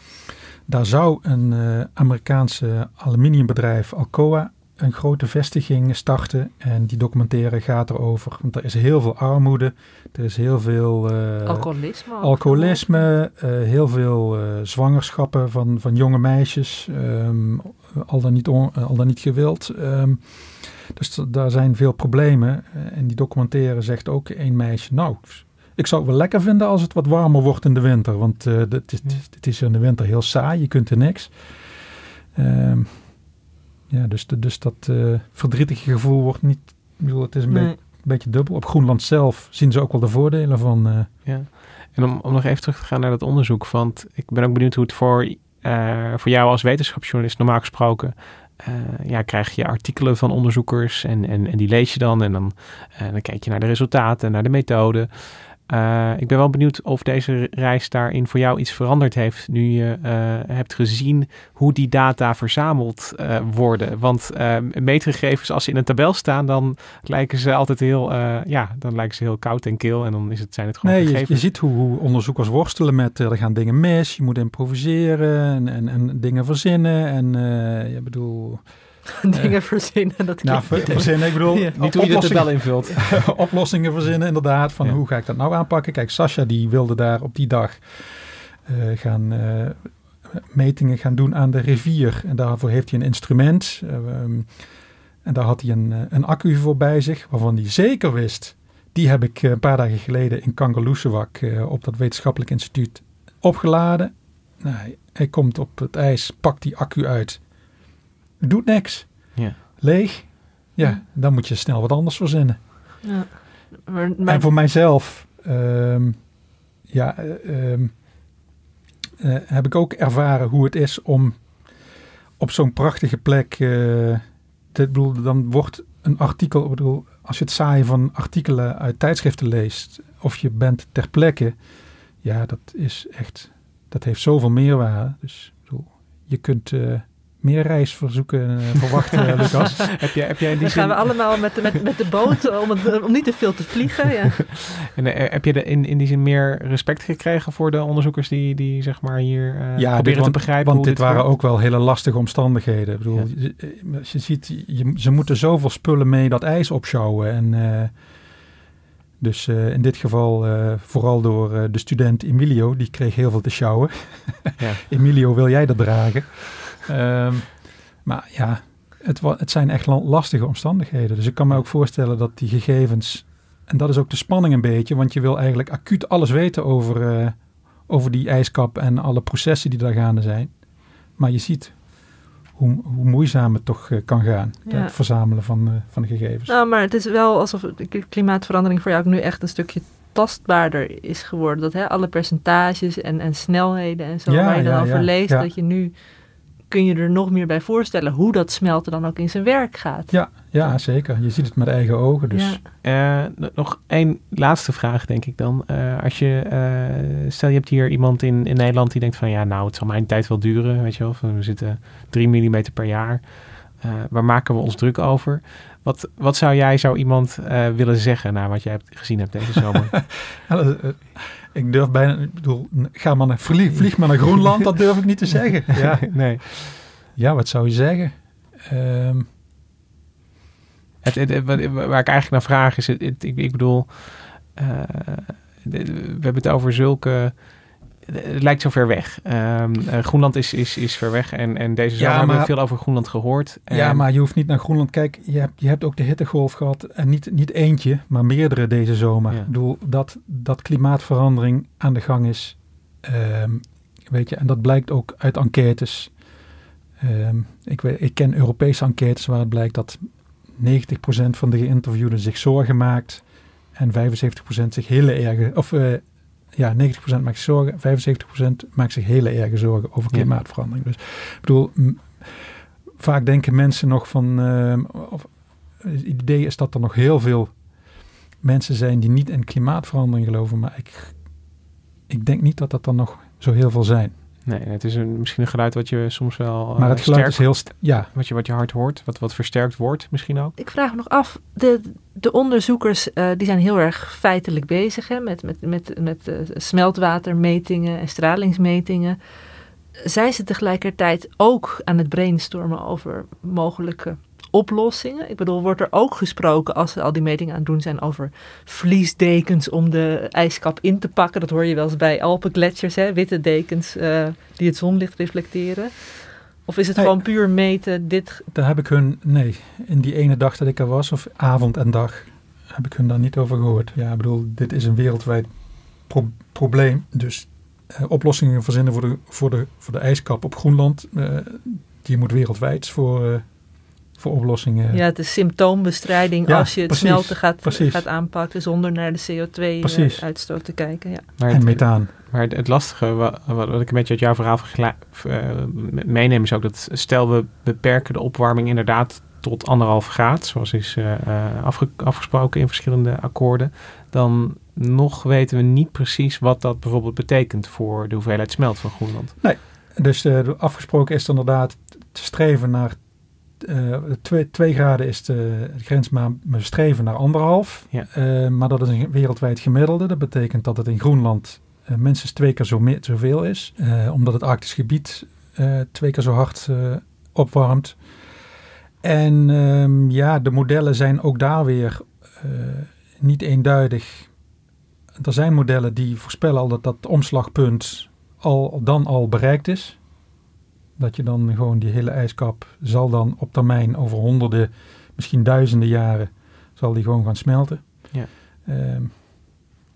Daar zou een uh, Amerikaanse aluminiumbedrijf Alcoa een grote vestiging starten. En die documentaire gaat erover. Want er is heel veel armoede. Er is heel veel... Uh, alcoholisme. Alcoholisme. Uh, heel veel zwangerschappen van, van jonge meisjes. Um, al, dan niet on, al dan niet gewild. Um, dus daar zijn veel problemen. En die documentaire zegt ook één meisje... Nou, ik zou het wel lekker vinden als het wat warmer wordt in de winter. Want het, is, is in de winter heel saai. Je kunt er niks. Um, ja, dus, de, dus dat uh, verdrietige gevoel wordt niet... Ik bedoel, het is een, nee. beetje, een beetje dubbel. Op Groenland zelf zien ze ook wel de voordelen van... Uh, ja. En om, om nog even terug te gaan naar dat onderzoek. Want ik ben ook benieuwd hoe het voor, uh, voor jou als wetenschapsjournalist normaal gesproken... Uh, ja, krijg je artikelen van onderzoekers en, en, en die lees je dan. En dan, uh, dan kijk je naar de resultaten, naar de methode. Uh, ik ben wel benieuwd of deze reis daarin voor jou iets veranderd heeft. Nu je uh, hebt gezien hoe die data verzameld uh, worden. Want meetgegevens, als ze in een tabel staan, dan lijken ze altijd heel, ja, dan lijken ze heel koud en kil. En dan is het, zijn het gewoon nee, gegevens. Je, je ziet hoe, hoe, onderzoekers worstelen met, er gaan dingen mis, je moet improviseren en, en, en dingen verzinnen. En je bedoel... Dingen verzinnen, dat nou, ver, verzinnen, ik bedoel... Ja, niet hoe je de tabel invult. oplossingen verzinnen, inderdaad, van ja. hoe ga ik dat nou aanpakken. Kijk, Sascha die wilde daar op die dag uh, gaan uh, metingen gaan doen aan de rivier. En daarvoor heeft hij een instrument. Uh, um, en daar had hij een, een accu voor bij zich, waarvan hij zeker wist... Die heb ik een paar dagen geleden in Kangerloesewak op dat wetenschappelijk instituut opgeladen. Nou, hij komt op het ijs, pakt die accu uit doet niks. Ja. Leeg. Ja, ja, dan moet je snel wat anders verzinnen. Ja. Maar, maar... En voor mijzelf, um, ja, um, uh, heb ik ook ervaren hoe het is om op zo'n prachtige plek, uh, te, bedoel, dan wordt een artikel, bedoel, als je het saaien van artikelen uit tijdschriften leest, of je bent ter plekke, ja, dat is echt, dat heeft zoveel meerwaarde. Dus bedoel, je kunt uh, meer reisverzoeken uh, verwachten, Lucas. heb, jij, heb jij in die Dan zin... gaan we allemaal met, met, met de boot om, het, om niet te veel te vliegen. Ja. en uh, heb je de, in, in die zin meer respect gekregen voor de onderzoekers die, die zeg maar hier uh, ja, proberen dit, te begrijpen? Want dit, dit waren ook wel hele lastige omstandigheden. Ik bedoel, ja. je, je, ziet, je, ze moeten zoveel spullen mee dat ijs opschouwen. En dus in dit geval vooral door de student Emilio, die kreeg heel veel te sjouwen. ja. Emilio, wil jij dat dragen? Um, maar ja, het, het, zijn echt lastige omstandigheden. Dus ik kan me ook voorstellen dat die gegevens. En dat is ook de spanning een beetje, want je wil eigenlijk acuut alles weten over, uh, over die ijskap en alle processen die daar gaande zijn. Maar je ziet hoe, hoe moeizaam het toch uh, kan gaan, ja. het verzamelen van, uh, van de gegevens. Nou, maar het is wel alsof de klimaatverandering voor jou ook nu echt een stukje tastbaarder is geworden. Dat hè, alle percentages en, en snelheden en zo ja, waar je dan ja, over leest, dat je nu kun je er nog meer bij voorstellen hoe dat smelten dan ook in zijn werk gaat. Ja, ja zeker. Je ziet het met eigen ogen. Dus. Ja. Uh, nog één laatste vraag, denk ik dan. Uh, als je, uh, stel je hebt hier iemand in, in Nederland die denkt van ja, nou, het zal mijn tijd wel duren, weet je wel. We zitten 3 mm per jaar. Waar maken we ons druk over? Wat, wat zou jij, zou iemand willen zeggen na wat jij hebt gezien hebt deze zomer? Ik durf bijna, ik bedoel, ga maar naar, vlieg, vlieg maar naar Groenland, dat durf ik niet te zeggen. Ja, nee. Ja, wat zou je zeggen? Um, het, het, het, waar ik eigenlijk naar vraag is, ik, ik, bedoel, uh, we hebben het over zulke, het lijkt zo ver weg. Um, uh, Groenland is, is, is ver weg en, en deze zomer ja, hebben we veel over Groenland gehoord. En ja, maar je hoeft niet naar Groenland. Kijk, je hebt, je hebt ook de hittegolf gehad. En niet, niet eentje, maar meerdere deze zomer. Ja. Ik bedoel, dat, dat klimaatverandering aan de gang is. Um, weet je, en dat blijkt ook uit enquêtes. Um, ik, weet, ik ken Europese enquêtes waar het blijkt dat 90% van de geïnterviewden zich zorgen maakt. En 75% zich hele erge... Of, uh, ja, 90% maakt zich zorgen, 75% maakt zich hele erge zorgen over klimaatverandering. Ja. Dus ik bedoel, vaak denken mensen nog van, uh, of, het idee is dat er nog heel veel mensen zijn die niet in klimaatverandering geloven, maar ik, ik denk niet dat dat er nog zo heel veel zijn. Nee, het is een, misschien een geluid wat je soms wel. Maar het uh, geluid sterk, is heel... Ja, Wat je, wat je hard hoort, wat, wat versterkt wordt misschien ook. Ik vraag me nog af, de, de onderzoekers uh, die zijn heel erg feitelijk bezig hè, met, met, met, met uh, smeltwatermetingen en stralingsmetingen. Zijn ze tegelijkertijd ook aan het brainstormen over mogelijke oplossingen? Ik bedoel, wordt er ook gesproken als ze al die metingen aan het doen zijn over vliesdekens om de ijskap in te pakken? Dat hoor je wel eens bij Alpengletsjers, hè? witte dekens uh, die het zonlicht reflecteren. Of is het Nee. gewoon puur meten, dit daar heb ik hun... Nee, in die ene dag dat ik er was, of avond en dag, heb ik hun daar niet over gehoord. Ja, ik bedoel, dit is een wereldwijd pro- probleem. Dus eh, oplossingen verzinnen voor de, voor, de, voor de ijskap op Groenland, eh, die moet wereldwijd voor, eh, voor oplossingen. Ja, het is symptoombestrijding Ja, als je het precies, smelten gaat, precies. gaat aanpakken zonder naar de Precies. CO2-uitstoot te kijken. Ja. Maar en het, methaan. maar het, het lastige, wat, wat ik een beetje uit jouw verhaal vergela- uh, meeneem, is ook dat stel we beperken de opwarming inderdaad tot anderhalf graad, zoals is uh, afge afgesproken in verschillende akkoorden, dan nog weten we niet precies wat dat bijvoorbeeld betekent voor de hoeveelheid smelt van Groenland. Nee, dus uh, afgesproken is inderdaad te streven naar uh, twee, twee, graden is de grens, maar we streven naar anderhalf. Ja. Uh, maar dat is een wereldwijd gemiddelde. Dat betekent dat het in Groenland uh, minstens twee keer zo meer, zoveel is. omdat het Arktisch gebied twee keer zo hard opwarmt. En um, ja, de modellen zijn ook daar weer niet eenduidig. Er zijn modellen die voorspellen al dat dat omslagpunt al, dan al bereikt is. Dat je dan gewoon die hele ijskap zal dan op termijn over honderden, misschien duizenden jaren, zal die gewoon gaan smelten. Ja. Um,